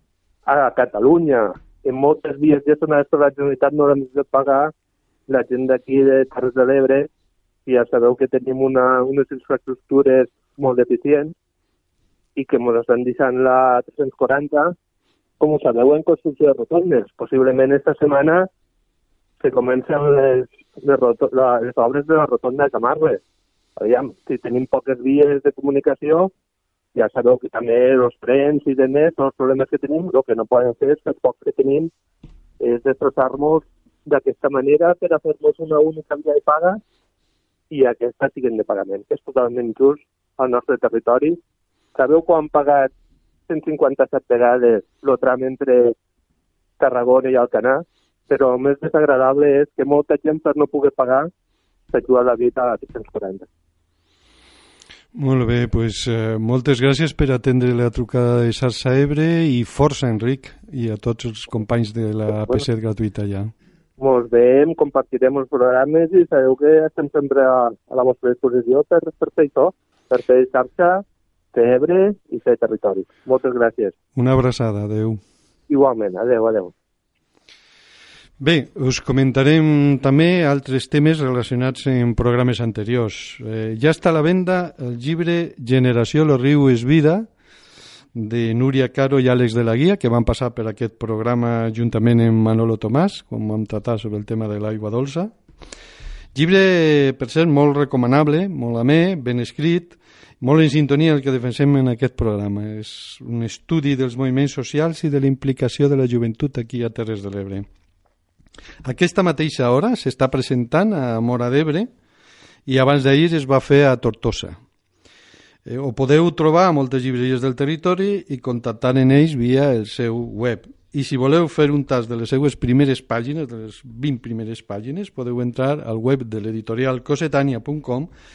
a Catalunya en moltes vies gestionades per la Generalitat no l'hem de pagar la gent d'aquí de Terres de l'Ebre i ja sabeu que tenim una, unes infraestructures molt deficients i que ens estan deixant la 340, com ho sabeu, en construcció de rotondes. Possiblement esta setmana se comencen les, les, la, les obres de la rotonda de Camarles. Aviam, si tenim poques vies de comunicació, ja sabeu que també els trens i de més, els problemes que tenim, el que no poden fer és que els pocs que tenim és destrossar-nos d'aquesta manera per a fer-nos una única via de paga i aquesta siguin de pagament, que és totalment just al nostre territori. Sabeu quan han pagat 157 vegades el tram entre Tarragona i Alcanar? Però el més desagradable és que molta gent per no poder pagar s'ajuda la vida a 340. Molt bé, pues, eh, moltes gràcies per atendre la trucada de Sarsa Ebre i força, Enric, i a tots els companys de la P7 gratuïta ja. Molt bé, compartirem els programes i sabeu que estem sempre a, a la vostra disposició per, per fer això, per fer xarxa, fer Ebre i fer territori. Moltes gràcies. Una abraçada, adeu. Igualment, adeu, adeu. Bé, us comentarem també altres temes relacionats amb programes anteriors. Eh, ja està a la venda el llibre Generació lo riu és vida, de Núria Caro i Àlex de la Guia, que van passar per aquest programa juntament amb Manolo Tomàs, quan vam tratar sobre el tema de l'aigua dolça. Llibre, per cert, molt recomanable, molt amè, ben escrit, molt en sintonia el que defensem en aquest programa. És un estudi dels moviments socials i de la implicació de la joventut aquí a Terres de l'Ebre. Aquesta mateixa hora s'està presentant a Mora d'Ebre i abans d'ahir es va fer a Tortosa. Eh, ho podeu trobar a moltes llibreries del territori i contactar en ells via el seu web. I si voleu fer un tas de les seues primeres pàgines, de les 20 primeres pàgines, podeu entrar al web de l'editorial cosetania.com